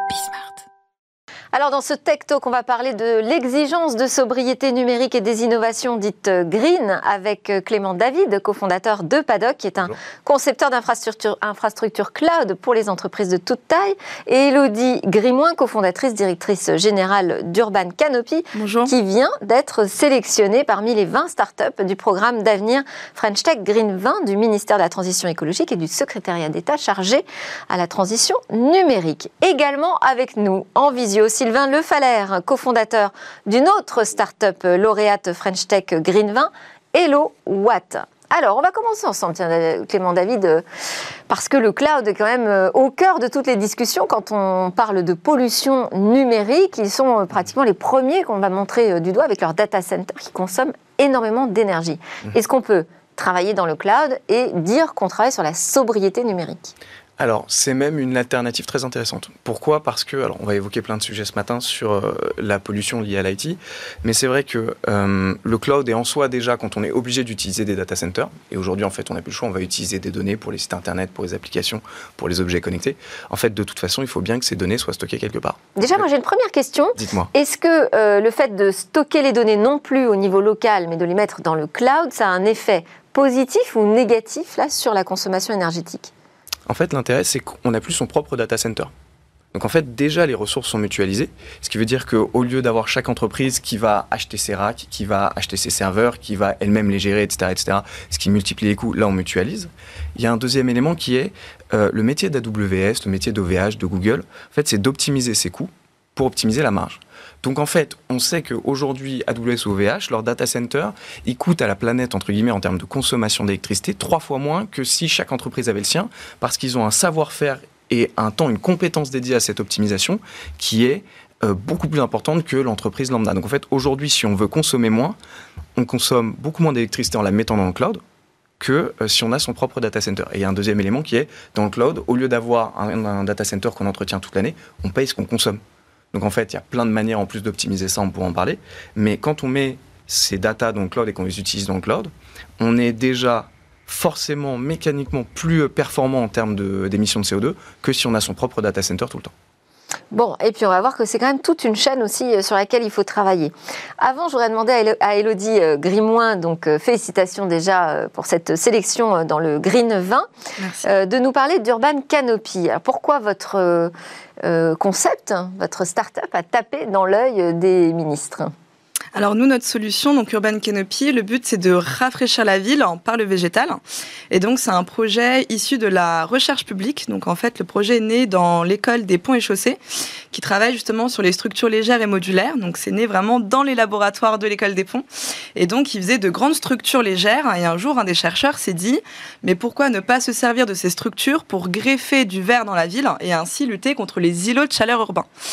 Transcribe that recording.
Alors dans ce Tech Talk, on va parler de l'exigence de sobriété numérique et des innovations dites euh, green avec euh, Clément David, cofondateur de Paddock, qui est un Bonjour. concepteur d'infrastructures infrastructures cloud pour les entreprises de toute taille, et Elodie Grimoin, cofondatrice directrice générale d'Urban Canopy, Bonjour. qui vient d'être sélectionnée parmi les 20 startups du programme d'avenir French Tech Green 20 du ministère de la Transition écologique et du secrétariat d'État chargé à la transition numérique. Également avec nous en visio, Sylvain Lefalaire, cofondateur d'une autre start-up lauréate French Tech Green 20, Hello Watt. Alors, on va commencer ensemble, tiens, Clément David, parce que le cloud est quand même euh, au cœur de toutes les discussions quand on parle de pollution numérique. Ils sont euh, pratiquement les premiers qu'on va montrer euh, du doigt avec leur data center qui consomment énormément d'énergie. Est-ce qu'on peut travailler dans le cloud et dire qu'on travaille sur la sobriété numérique? Alors, c'est même une alternative très intéressante. Pourquoi? Parce que, alors, on va évoquer plein de sujets ce matin sur euh, la pollution liée à l'IT, mais c'est vrai que euh, le cloud est en soi déjà quand on est obligé d'utiliser des data centers, et aujourd'hui, en fait, on n'a plus le choix, on va utiliser des données pour les sites internet, pour les applications, pour les objets connectés. En fait, de toute façon, il faut bien que ces données soient stockées quelque part. Déjà, moi j'ai une première question. Dites-moi. Est-ce que euh, le fait de stocker les données non plus au niveau local, mais de les mettre dans le cloud, ça a un effet positif ou négatif là sur la consommation énergétique? En fait, l'intérêt, c'est qu'on n'a plus son propre data center. Donc en fait, déjà, les ressources sont mutualisées, ce qui veut dire qu'au lieu d'avoir chaque entreprise qui va acheter ses racks, qui va acheter ses serveurs, qui va elle-même les gérer, etc., etc., ce qui multiplie les coûts, là, on mutualise. Il y a un deuxième élément qui est euh, le métier d'AWS, le métier d'OVH, de Google, en fait, c'est d'optimiser ses coûts pour optimiser la marge. Donc en fait, on sait qu'aujourd'hui, AWS ou OVH, leur data center, ils coûtent à la planète, entre guillemets, en termes de consommation d'électricité, trois fois moins que si chaque entreprise avait le sien, parce qu'ils ont un savoir-faire et un temps, une compétence dédiée à cette optimisation qui est beaucoup plus importante que l'entreprise lambda. Donc en fait, aujourd'hui, si on veut consommer moins, on consomme beaucoup moins d'électricité en la mettant dans le cloud que si on a son propre data center. Et a un deuxième élément qui est, dans le cloud, au lieu d'avoir un, un data center qu'on entretient toute l'année, on paye ce qu'on consomme. Donc en fait, il y a plein de manières en plus d'optimiser ça, on pourra en parler. Mais quand on met ces data dans le cloud et qu'on les utilise dans le cloud, on est déjà forcément mécaniquement plus performant en termes d'émissions de, CO2 que si on a son propre data center tout le temps. Bon, et puis on va voir que c'est quand même toute une chaîne aussi euh, sur laquelle il faut travailler. Avant, j'aurais demandé à Elodie euh, Grimoin, donc euh, félicitations déjà pour cette sélection dans le Green 20, de nous parler d'Urban Canopy. Alors pourquoi votre concept, votre start-up a tapé dans l'œil des ministres? Alors nous, notre solution, donc Urban Canopy, le but c'est de rafraîchir la ville par le végétal. Et donc c'est un projet issu de la recherche publique. Donc en fait, le projet est né dans l'école des ponts et chaussées, qui travaille justement sur les structures légères et modulaires. Donc c'est né vraiment dans les laboratoires de l'école des ponts. Et donc il faisait de grandes structures légères. Et un jour, un des chercheurs s'est dit, mais pourquoi ne pas se servir de ces structures pour greffer du verre dans la ville et ainsi lutter contre les îlots de chaleur urbains?